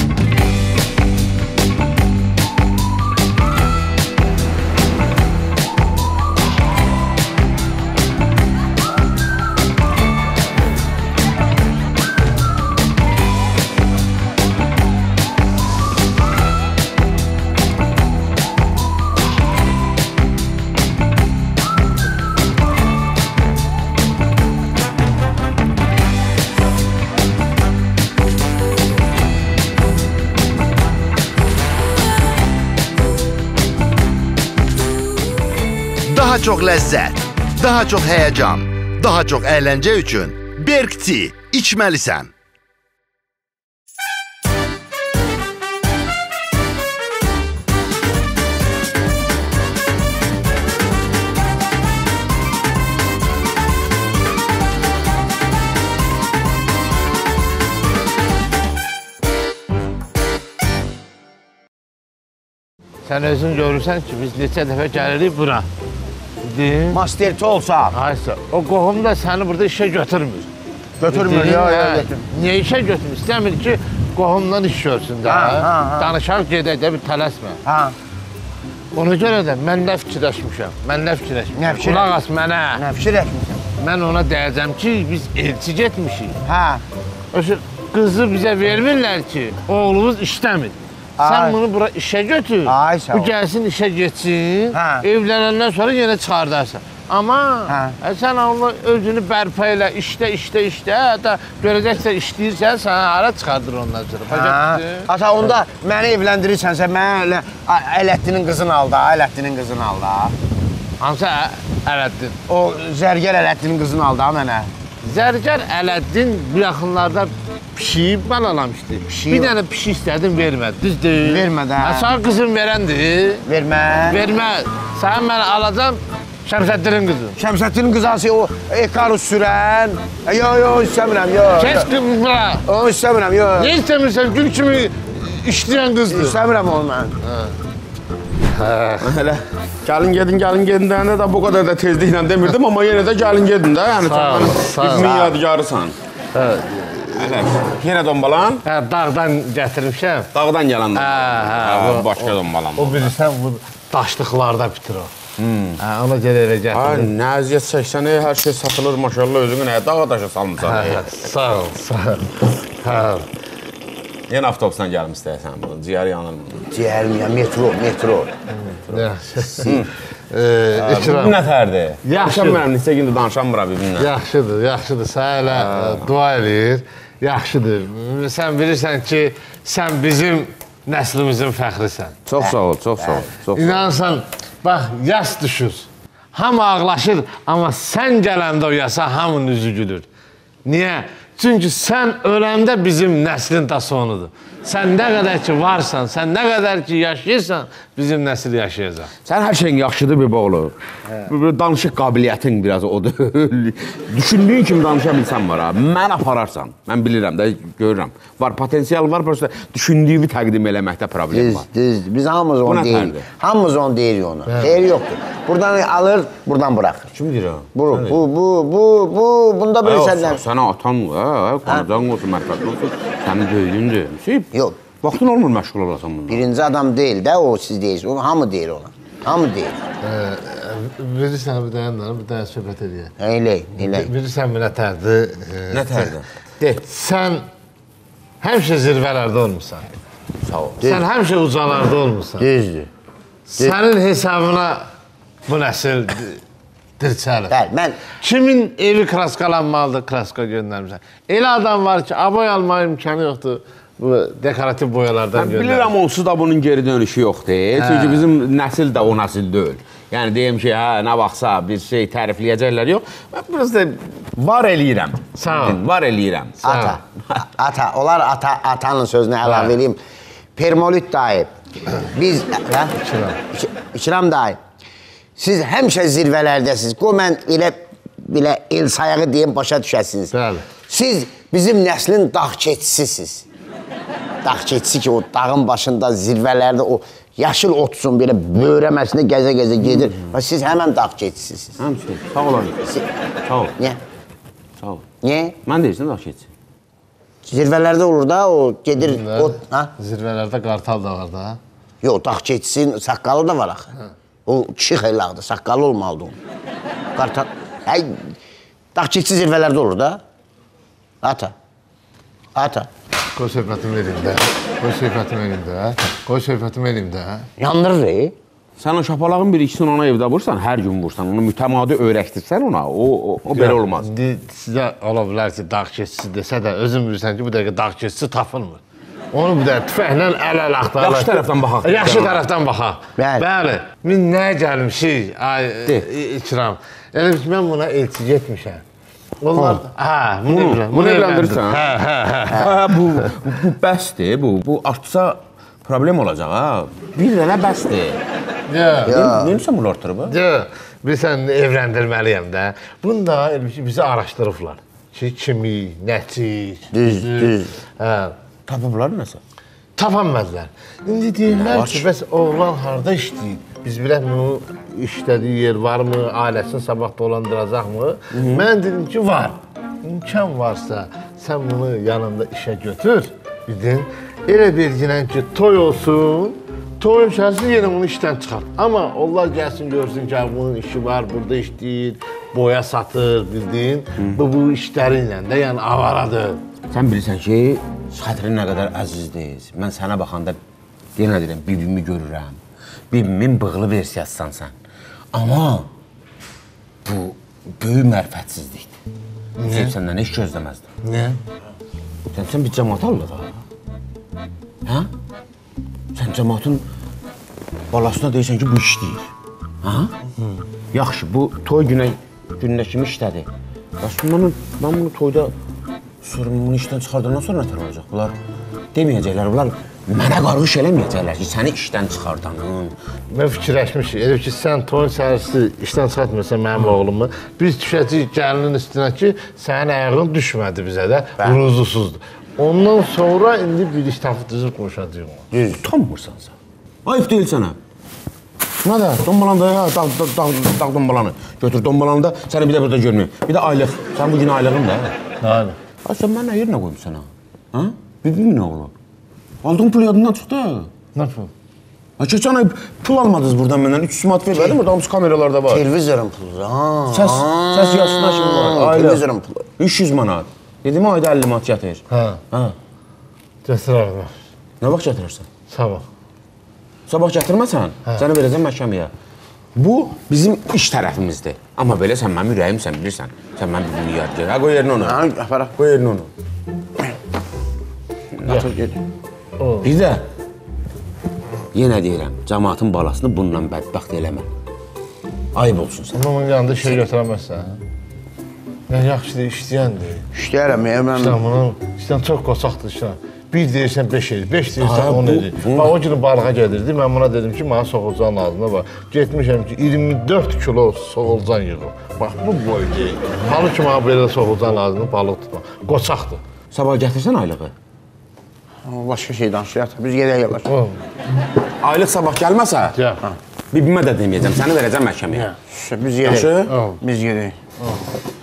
Çox ləzzət, daha çox həyəcan, daha çox əyləncə üçün Berkti içməlisən. Sən özün görürsən ki, biz neçə dəfə gəlirik bura. Değil. Master olsa Aysa, o qohum da səni burada işə götürmür. götürmür Bildin, ya, ya götürmür. Niyə işə götürmür? İstəmir ki, qohumdan iş görsün də. Danışaq gedək də bir tələsmə. Ha, Ona görə də mən nə fikirləşmişəm? Mən nə fikirləşmişəm? Nə fikirləş- Qulaq as mənə. nə fikirləşmirsən? Mən ona deyəcəm ki, biz elçi getmişik. Hə, Öşür, qızı bizə vermirlər ki, oğlumuz işləmir. Sən bunu bura işə götür. Ay, Bu gəlsin işə getsin. Hə. Evlənəndən sonra yenə çıxardarsan. Amma Hə. ə, sən Allah özünü bərpa elə, işlə, işlə, işlə. Hətta görəcəksən işləyirsən, səni hara çıxardır ondan sonra. hə. Düşdün? Ata onda məni evləndirirsənsə mənə elə Ələddinin qızını al da, Ələddinin qızını al da. Hansı Ələddin? O zərgər Ələddinin qızını al da mənə. Zərgər Ələddin bu yaxınlarda pişiyi balalamışdı. Pişiyi Bir var. dənə pişik istədim, vermədi. Düzdür? Vermədi, hə. Hə, Sağ qızın verəndir. Vermə. Vermə. Sən mən alacam Şəmsəddinin qızı. Şəmsəddinin qızı o Ekarus sürən. E, Yo yo istəmirəm, yo. Keç bura. Onu istəmirəm, yo. Ne istəmirsən? Gül kimi işləyən qızdır. İstəmirəm onu mən. Hələ gəlin gedin, gəlin gedin deyəndə də bu qədər də tezliklə demirdim, amma yenə də gəlin gedin də, yəni ol. izimin yadigarısan. Hələ yenə dombalan, Hə, dağdan gətirmişəm. dağdan gələn Hə, hə, bu- başqa dombalan. O bilirsən bu daşlıqlarda bitir o. Hə, ona görə elə Ay, gətirdim. nə əziyyət çəksən, hər şey satılır, maşallah özünü nəyə dağa daşa salmısan. Hə, hə, sağ ol, sağ ol. Hə. Yenə avtobusdan gəlm istəyəsən bunu, ciyər yanır bunu. Ciyərim ya metro, metro. Yaxşı. Bu nətərdir? Yaxşı. Mənəm, neçə gündür danışamıram bibimlə. Yaxşıdır, yaxşıdır. Sən elə ə, dua eləyir. Yaxşıdır. Sən bilirsən ki, sən bizim nəslimizin fəxrisən. Çox sağ ol, çox sağ ol. Çox sağ ol. İnansan, bax, yas düşür. Hamı ağlaşır, amma sən gələndə o yasa hamının üzü gülür. Niyə? Çünki sən öləndə bizim nəslin də sonudur. Sən nə qədər ki varsan, sən nə qədər ki yaşayırsan, bizim nəsil yaşayacaq. Sən hər şeyin yaxşıdır bir oğlu. Bir danışıq qabiliyyətin biraz odur. Düşündüyün kimi danışa bilsən var ha. Mən apararsan. Mən bilirəm də, görürəm. Var potensial var, prosta düşündüyümü təqdim eləməkdə problem Düz, var. düz. Biz hamımız onu deyirik. Hamımız onu deyirik ona. Xeyri yoxdur. Buradan alır, buradan buraxır. Kim deyir o? Bu, bu, bu, bu, bu, bunda Yox, bilirsən. sənə atan, hə, qanacan olsun, mərkəzli olsun. Sənin böyüyündür. Şey, Yox. Vaxtın olmur məşğul olasan bundan. Birinci adam deyil də o siz deyirsiniz. O hamı deyir ona. Hamı deyir. Verirsən bir dənə, bir dənə söhbət edək. Elə, elə. Bilirsən bu nə tərdir? Nə tərdir? De. Sən həmişə zirvələrdə olmusan. Sağ ol. Sən həmişə ucalarda olmusan. Düzdür. Sənin hesabına bu nəsil dirçəlir. Bəli, mən Kimin evi kraskalanmalıdır, kraska göndərmirsən. Elə adam var ki, aboy alma imkanı yoxdur. Dekorativ boyalardan göndərir. bilirəm onsuz da bunun geri dönüşü yoxdur. Çünki bizim nəsil də o nəsil deyil. Yəni deyim ki, hə, nə vaxtsa bir şey tərifləyəcəklər yox. Mən biraz da var eləyirəm. Sağ ol. Var eləyirəm. ata, ata, onlar ata, atanın sözünə əlavə edeyim. Permolit dayı Biz hə? İkram. İkram dayı. Siz həmişə zirvələrdəsiniz. Qoy mən elə belə el sayağı deyim başa düşəsiniz. Bəli. Siz bizim nəslin dağ keçisisiniz. Dağ keçisi ki o dağın başında zirvələrdə o yaşıl otsun belə böyrəməsində gəzə-gəzə gedir. Və siz həmən dağ keçisisiniz. Həmçinin. Sağ ol abi. Si- Sağ ol. Niyə? Sağ ol. Niyə? Mən deyirsən daş keçsin. Zirvələrdə olur da o gedir o ha? Zirvələrdə qartal da var da. Yox, dağ keçisinin saqqalı da var axı. O kişi xeylaqdır, saqqalı olmalıdır onun. Qartal. Hey, dağ keçisi zirvələrdə olur da. Ata. Ata. Qoy söhbətimi eləyim də. Qoy söhbətimi eləyim də. Qoy söhbətimi eləyim də. Yandırır. e? Sən o şapalağın bir ikisini ona evdə vursan, hər gün vursan, onu mütəmadi öyrəşdirsən ona, o, o, o belə olmaz. İndi sizə ola bilər ki, dağ keçisi desə də özün bilirsən ki, bu dəqiqə dağ keçisi tapılmır. Onu bir də tüfəklə əl-əl axtarırlar. Yaxşı tərəfdən baxaq. Yaxşı tərəfdən baxaq. Bəli. Bəli. Min nəyə gəlmişik? Ay De. e, İkram. Elə mən buna elçi getmişəm. Onlar hə, bunu evlən- Bunu evləndirirsən? Hə, hə, hə. Hə, bu, bu, bəsdir, bu. Bu artsa problem olacaq ha. Bir dənə bəsdir. Yox. Ne bilirsən bunu artırıb? Yox. Bilirsən evləndirməliyəm də. Bunu da elə bil ki, bizi araşdırıblar. Ki kimi, nəçi. Düz, düz. Hə. Tapıblar nəsə? Tapanmadılar. İndi deyirlər ki, bəs oğlan harda işləyir? Biz bilək bunu işlədiyi yer varmı, ailəsini sabah dolandıracaqmı? Mən dedim ki, var. İmkan varsa sən bunu yanında işə götür. Bildin? Elə belgilən ki, toy olsun. Toyun içərisində yenə bunu işdən çıxar. Amma onlar gəlsin görsün ki, bunun işi var, burada işləyir, boya satır, bildin? Bu bu işlərinlə də, yəni avaradır. Sən bilirsən ki, xətrin nə qədər əzizdir. Mən sənə baxanda yenə deyirəm, bibimi görürəm. Bibimin bığlı versiyasısan sən. Amma bu böyük mərifətsizlikdir. Mən səndən heç gözləməzdim. Nə? Sən, sən bir cəmaat alır da. Hə? Sən cəmaatın balasına deyirsən ki, bu işləyir. Hə? Yaxşı, bu toy günə gününə kimi işlədi. Aslında mən, mən bunu toyda bunu işdən çıxardandan sonra nətər olacaq? Bunlar deməyəcəklər, bunlar mənə qarğış eləməyəcəklər ki, səni işdən çıxardanın. Mən fikirləşmişik. Elə ki, sən toyun sərisi işdən çıxartmırsan mənim oğlumu, biz düşəcəyik gəlinin üstünə ki, sənin ayağın düşmədi bizə də, ruzusuzdur. Ondan sonra indi bir iş tapıb düzüb qoşacağıq. Düz. Utanmırsan sən. Ayıb deyil sənə. Nə də, dombalanda, hə, dağ, dağ, dağ, dağ dombalanı. Götür dombalanı da səni bir də burada görməyim. Bir də aylıq. Sən bu gün aylığın da. Aynen. Ha sən mənə yerinə qoymusan ha? Ha? Bibimin oğlu. Aldığın pul yadından çıxdı. Nə yapalım? Ha keçən ay pul almadınız buradan məndən. 300 manat vermədim. Burada hamısı kameralarda var. Televizorun pulu. Ha. Səs, səs yazsınlar şimdi var. Televizorun pulu. 300 manat. Dedim ayda 50 manat gətir. Hə. Ha. Gətir ağzına. Nə vaxt gətirirsən? Sabah. Sabah gətirməsən, səni verəcəm məhkəməyə. Bu bizim iş tərəfimizdir. Amma belə sən mənim ürəyimsən, bilirsən. Sən mənim bibimi yad gəl. Ha qoy yerinə onu. Ha, aparaq. Qoy yerinə onu. Atır get. Bir də yenə deyirəm, cəmaatın balasını bundan bədbəxt eləmə. Ayıb olsun sən. Onun yanında şey götürəməzsən. Nə yaxşıdır, işləyəndir. İşləyərəm, mən İşte bunun, işten çok qoçaqdır işten. Bir deyirsən 5 edir, 5 deyirsən Ha, 10 bu- edir. Bax o gün balığa gəlirdi, mən buna dedim ki, mənə soğulcan lazımdır. Bax, getmişəm ki, 24 kilo soğulcan yığıb. Bax bu boy deyil. Halı ki, mənə belə soğulcan lazımdır, balıq tutma. Qoçaqdır. Sabah gətirsən aylığı. Başqa şey danışırıq. Biz gedək yavaş. Aylıq sabah gəlməsə, bibimə də deməyəcəm, səni verəcəm məhkəməyə. Biz gedək. Biz gedək.